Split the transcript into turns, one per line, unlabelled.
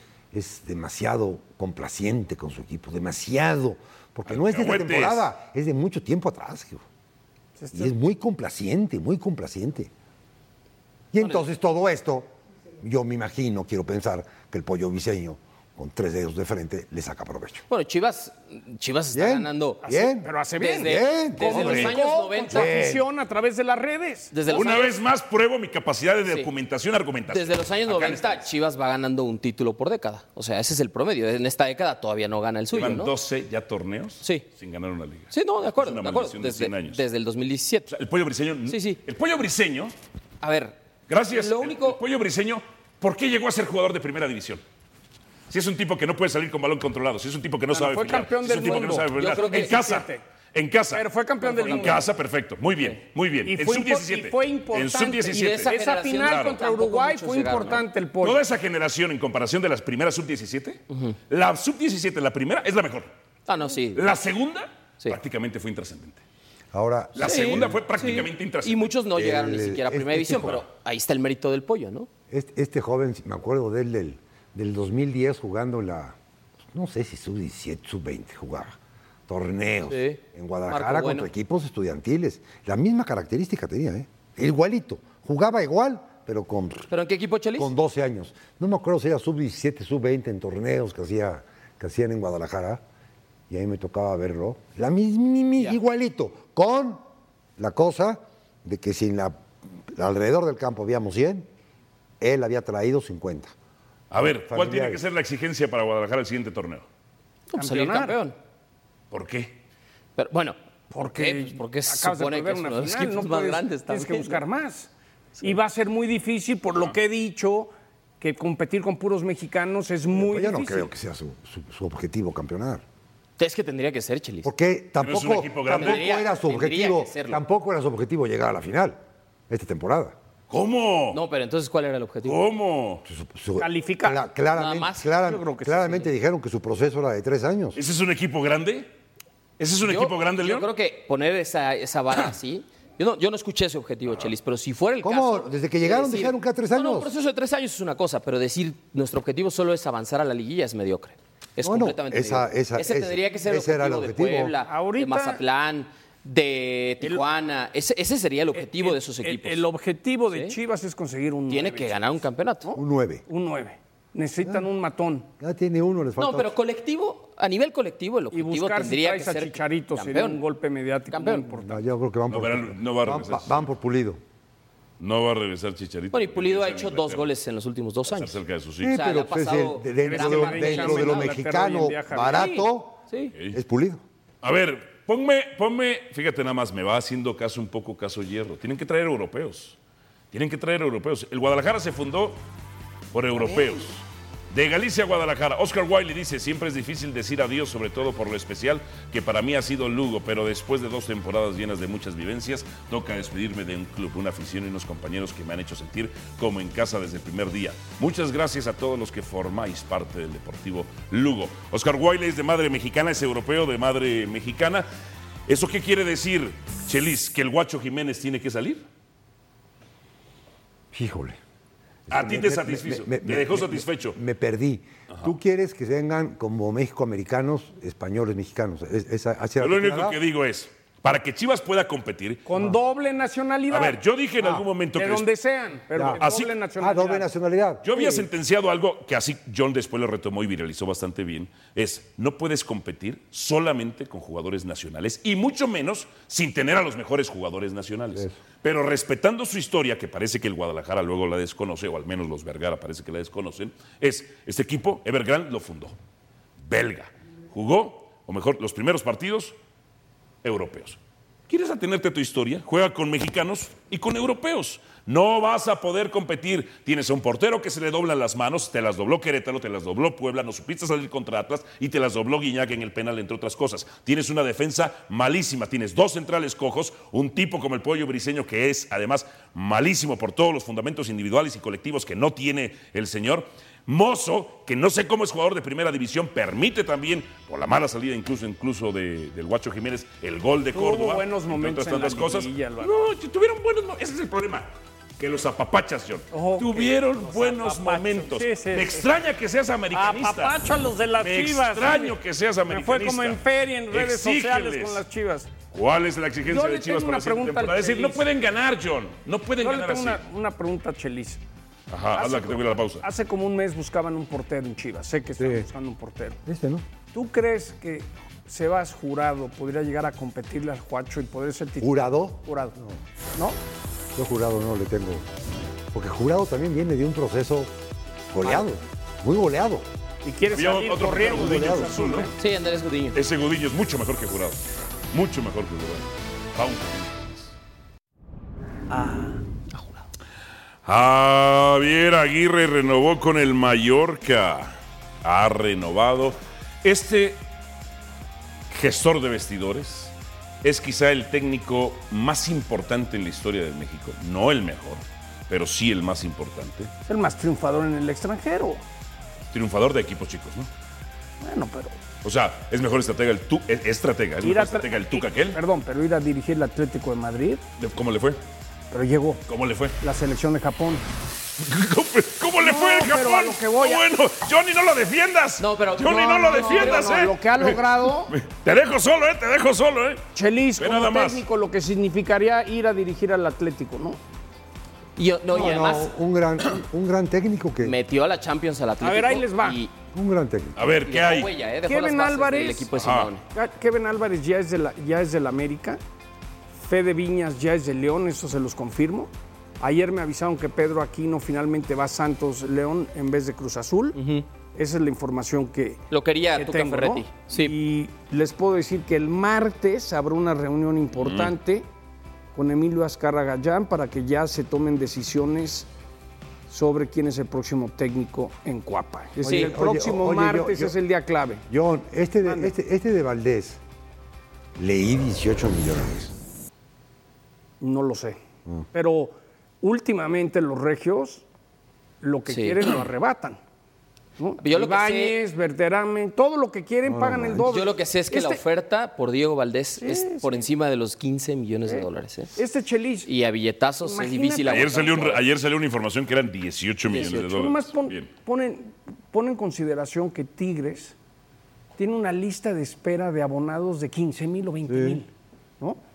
es demasiado complaciente con su equipo, demasiado. Porque no es de esta
Alcahuetes.
temporada, es de mucho tiempo atrás. hijo. Y es muy complaciente, muy complaciente. Y entonces todo esto, yo me imagino, quiero pensar, que el pollo viseño, con tres dedos de frente, le saca provecho.
Bueno, Chivas, Chivas está
Bien,
ganando.
bien.
Pero hace bien.
Desde,
bien,
desde
hombre.
los años
Con
90.
su afición a través de las redes.
Desde los
Una
años-
vez más pruebo mi capacidad de documentación, argumentación.
Desde los años
Acá este.
90,
está.
Chivas va ganando un título por década. O sea, ese es el promedio. En esta década todavía no gana el suyo,
Llevan
¿no?
12 ya torneos
Sí.
sin ganar una liga.
Sí, no, de acuerdo.
Es una
de acuerdo.
maldición de
Desde,
100 años.
desde el 2017.
O sea, el pollo briseño.
Sí, sí.
El pollo briseño
a ver.
Gracias.
Lo
El-
único.
el Pollo Briseño, ¿por qué llegó a ser jugador de primera división? Si es un tipo que no puede salir con balón controlado, si es un tipo que no sabe
fue
pelear,
campeón
si es un
del
tipo que no
mundo.
sabe
Yo
pelear.
creo que
en casa,
17.
en casa.
Pero fue campeón del
En
mundo.
casa, perfecto. Muy bien, muy bien.
Y
en
fue, impo-
sub-17.
y fue
En
importante.
Y de esa
sub-17.
esa
generación,
final
claro.
contra
tampoco
Uruguay
muchos
fue
llegaron,
importante el pollo.
Toda esa generación en comparación de las primeras sub-17, la sub-17, la primera, es la mejor.
Ah, no, sí.
La segunda
Sí.
prácticamente fue intrascendente.
Ahora,
La
Sí,
segunda fue
sí.
prácticamente
Y
intrascendente.
muchos no llegaron ni
El-
siquiera a
este
primera división,
tipo-
pero ahí está el mérito del pollo, ¿no?
Este, este joven, me acuerdo de él del, del 2010 jugando en la, no sé si sub-17, sub-20 jugaba, torneos
Sí.
en Guadalajara
Marco Bueno.
contra equipos estudiantiles. La misma característica tenía, ¿eh? Igualito, jugaba igual, pero con,
¿Pero en qué equipo, Chelis?
con 12 años. No me acuerdo si era sub-17, sub-20 en torneos que, hacía, que hacían en Guadalajara. Y ahí me tocaba verlo. La misma,
Ya.
igualito, con la cosa de que sin la, alrededor del campo habíamos 100, él había traído 50.
A ver, ¿cuál tiene
Familiares.
que ser la exigencia para Guadalajara el siguiente torneo?
No, pues, salir
Campeonar.
campeón.
¿por qué?
Pero bueno, ¿por
Porque,
qué? Pues porque se
acabas de
supone que
perder
es
una
uno de los
final,
equipos
no
más
puedes-
grandes
Tienes que
también,
buscar
¿no?
más. Y va a ser muy difícil, por lo que he dicho, que competir con puros mexicanos es muy
Pero pues, yo no
difícil.
creo que sea su, su- su objetivo campeonar.
Es que tendría que ser, Chelis.
Porque
es un
tampoco,
equipo grande.
tampoco
Tendría-
era su
tendría que
objetivo.
serlo.
Tampoco era su objetivo llegar a la final esta temporada.
¿Cómo?
No, pero entonces, ¿cuál era el objetivo?
¿Cómo?
Su- su-
Calificar.
cla-
Nada
claramente
más.
clara-
Yo creo que sí,
claramente dijeron que su proceso era de tres años.
¿Ese es un equipo grande? ¿Ese es un
Yo-
equipo grande,
Yo
León?
creo que poner esa, esa vara así. Yo no, yo no escuché ese objetivo, Chelis, pero si fuera el
¿Cómo?
caso.
Desde que
de
llegaron dijeron que a tres
No, No,
años.
un proceso de tres años es una cosa, pero decir nuestro objetivo solo es avanzar a la liguilla es mediocre. Es
No, no,
completamente
esa-
mediocre.
esa-
ese
ese-
tendría que ser el
ese
objetivo,
era el
de
objetivo.
Puebla, de
Ahorita-
Mazatlán, de Tijuana. Ese, ese sería el objetivo de esos
El-
equipos.
El, objetivo de
¿Sí?
Chivas es conseguir un
Tiene
nueve,
que ganar un campeonato.
Un nueve.
un 9. Necesitan un matón.
Ya tiene uno, les falta
No, pero
otro.
colectivo, a nivel colectivo, el
Y
objetivo
buscar si
tendría
traes
que
a
ser.
Chicharito sería
campeón.
un golpe mediático
Campeón.
muy importante.
No, yo creo que van
No,
por,
pero no va a
van-
regresar.
van por pulido.
No va a regresar Chicharito.
Bueno, y Pulido ha hecho
Inglaterra.
dos goles en los últimos dos
Está
años.
cerca de sus
Sí,
hijos.
sea, le
pero
ha
pues,
pasado
el- de- dentro, de lo,
tres
dentro de lo
semanas.
mexicano
Inglaterra
barato
Sí.
es pulido.
A ver, ponme, ponme, fíjate nada más, me va haciendo caso un poco caso hierro. Tienen que traer europeos. Tienen que traer europeos. El Guadalajara se fundó por europeos. De Galicia a Guadalajara, Oscar Wiley dice, siempre es difícil decir adiós, sobre todo por lo especial que para mí ha sido Lugo, pero después de dos temporadas llenas de muchas vivencias, toca despedirme de un club, una afición y unos compañeros que me han hecho sentir como en casa desde el primer día. Muchas gracias a todos los que formáis parte del Deportivo Lugo. Oscar Wiley es de madre mexicana, es europeo de madre mexicana. ¿Eso qué quiere decir, Chelis, que el guacho Jiménez tiene que salir?
Híjole.
A ti te
Me-
satisfizo,
me-
te
me-
dejó
me-
satisfecho.
Me, me perdí. Tú quieres que vengan como México-americanos, españoles-mexicanos. Es- esa- hacia la
Yo lo único
tirada.
que digo es, para que Chivas pueda competir,
Con doble nacionalidad.
A ver, yo dije en algún momento
de
que-
donde sean, pero
Ya.
con
Así-
doble
Ah,
nacionalidad.
doble nacionalidad.
Yo había
Sí.
sentenciado algo que así John después lo retomó y viralizó bastante bien, es no puedes competir solamente con jugadores nacionales y mucho menos sin tener a los mejores jugadores nacionales. Pero respetando su historia, que parece que el Guadalajara luego la desconoce, o al menos los Vergara parece que la desconocen, es este equipo, Evergrande lo fundó, belga, jugó, o mejor, los primeros partidos europeos. ¿Quieres atenerte a tu historia? Juega con mexicanos y con europeos. No vas a poder competir. Tienes a un portero que se le doblan las manos, te las dobló Querétaro, te las dobló Puebla, no supiste salir contra Atlas y te las dobló Guiñac en el penal, entre otras cosas. Tienes una defensa malísima, tienes dos centrales cojos, un tipo como el Pollo Briseño que es además malísimo por todos los fundamentos individuales y colectivos que no tiene el señor. Mozo, que no sé cómo es jugador de primera división, permite también, por la mala salida incluso, incluso de- del Guacho Jiménez, el gol de
Tuvo
Córdoba.
buenos
entre
momentos
otras
en la
tantas cosas.
liguilla, Álvaro.
No, si tuvieron buenos mo- Ese es el problema. Que los apapachas, John.
Ojo, que
tuvieron
los
buenos
apapachos.
momentos.
Sí, sí,
Me
sí.
extraña que seas americanista.
Apapacho a los de las
Me
Chivas.
extraño que seas
Me fue como
americanista.
en feria en redes sociales
Exígeles.
con las Chivas.
¿Cuál es la exigencia
Yo le
de Chivas
tengo
para
una
la siguiente
pregunta al
temporada? Es decir, no
Chelis.
pueden ganar, John. No pueden
Yo le
ganar
tengo
así.
una, una pregunta, Chelis.
Ajá, hazla que te voy a la pausa.
Hace como un mes buscaban un portero en Chivas. Sé que estaban buscando un portero.
Este, ¿no?
¿Tú crees que Sebas Jurado podría llegar a competirle al Juacho y poder ser titular?
Jurado.
Jurado. ¿No?
Yo jurado no le tengo. Porque jurado también viene de un proceso goleado. Muy goleado.
Y quiere
Había
salir
otro
corriendo.
Gudiño
goleado.
Cruz Azul, ¿no?
Sí, Andrés Gudiño.
Eh,
Ese Gudiño es mucho mejor que jurado. Mucho mejor que jurado. Pausa. Javier Aguirre renovó con el Mallorca. Ha renovado. Este gestor de vestidores es quizá el técnico más importante en la historia de México. No el mejor, pero sí el más importante.
Es el más triunfador en el extranjero.
Triunfador de equipos chicos, ¿no?
Bueno, pero
O sea, es mejor estratega el tu, es, estratega, es
ir
mejor
a tra-
estratega el Tuca que él.
Perdón, pero ir a dirigir el Atlético de Madrid,
¿De- ¿Cómo le fue?
pero llegó
¿Cómo le fue?
la selección de Japón.
¿Cómo, cómo le fue el
pero
Japón? Oh,
a lo que voy a-
Bueno, Johnny, no lo defiendas.
No, pero-
Johnny, no,
no,
lo
no,
defiendas,
No,
¿eh?
lo que ha logrado
Te dejo solo, ¿eh? Te dejo solo, ¿eh?
Chelis
Ve
como
nada más.
técnico, lo que significaría ir a dirigir al Atlético, ¿no?
Y, yo- no, y
No, no,
además
un, gran, un gran técnico que.
metió a la Champions al Atlético.
eh. ver, ahí les va.
Y,
Un gran técnico.
A ver,
y
¿qué
dejó
hay?
huella, ¿eh? Dejó
Kevin
las bases
Álvarez.
del equipo de
Ajá.
Simeone.
Ya Kevin Álvarez ya es, de la, ya es del América. Fede Viñas ya es de León, eso se los confirmo. Ayer me avisaron que Pedro Aquino finalmente va a Santos León en vez de Cruz Azul. Esa es la información que,
Lo quería
que
Tuca
tengo,
Ferretti.
¿no?
Sí.
Y les puedo decir que el martes habrá una reunión importante con Emilio Azcarra Gallán para que ya se tomen decisiones sobre quién es el próximo técnico en Cuapa. Es
Oye,
decir, el
oye,
próximo
oye, yo-
martes
yo-
es el día clave.
John, este de,
Mande.
este, este de Valdés, leí 18 millones.
No lo sé.
Mm.
Pero últimamente los regios lo que
Sí.
quieren lo arrebatan. ¿no?
Yo lo que
Ibáñez, Verterame, todo lo que quieren pagan el doble.
Yo lo que sé es que la
Este-
oferta por Diego Valdés es por encima de los 15 millones de dólares. ¿eh?
Este Chelis,
Y a billetazos
Imagínate.
es difícil
Ayer
aguantar
salió,
un
un-
jugador.
ayer salió una información que eran 18 millones de
18.
dólares.
nomás pon,
Bien.
ponen, pon en consideración que Tigres tiene una lista de espera de abonados de 15 mil o 20 mil. ¿no?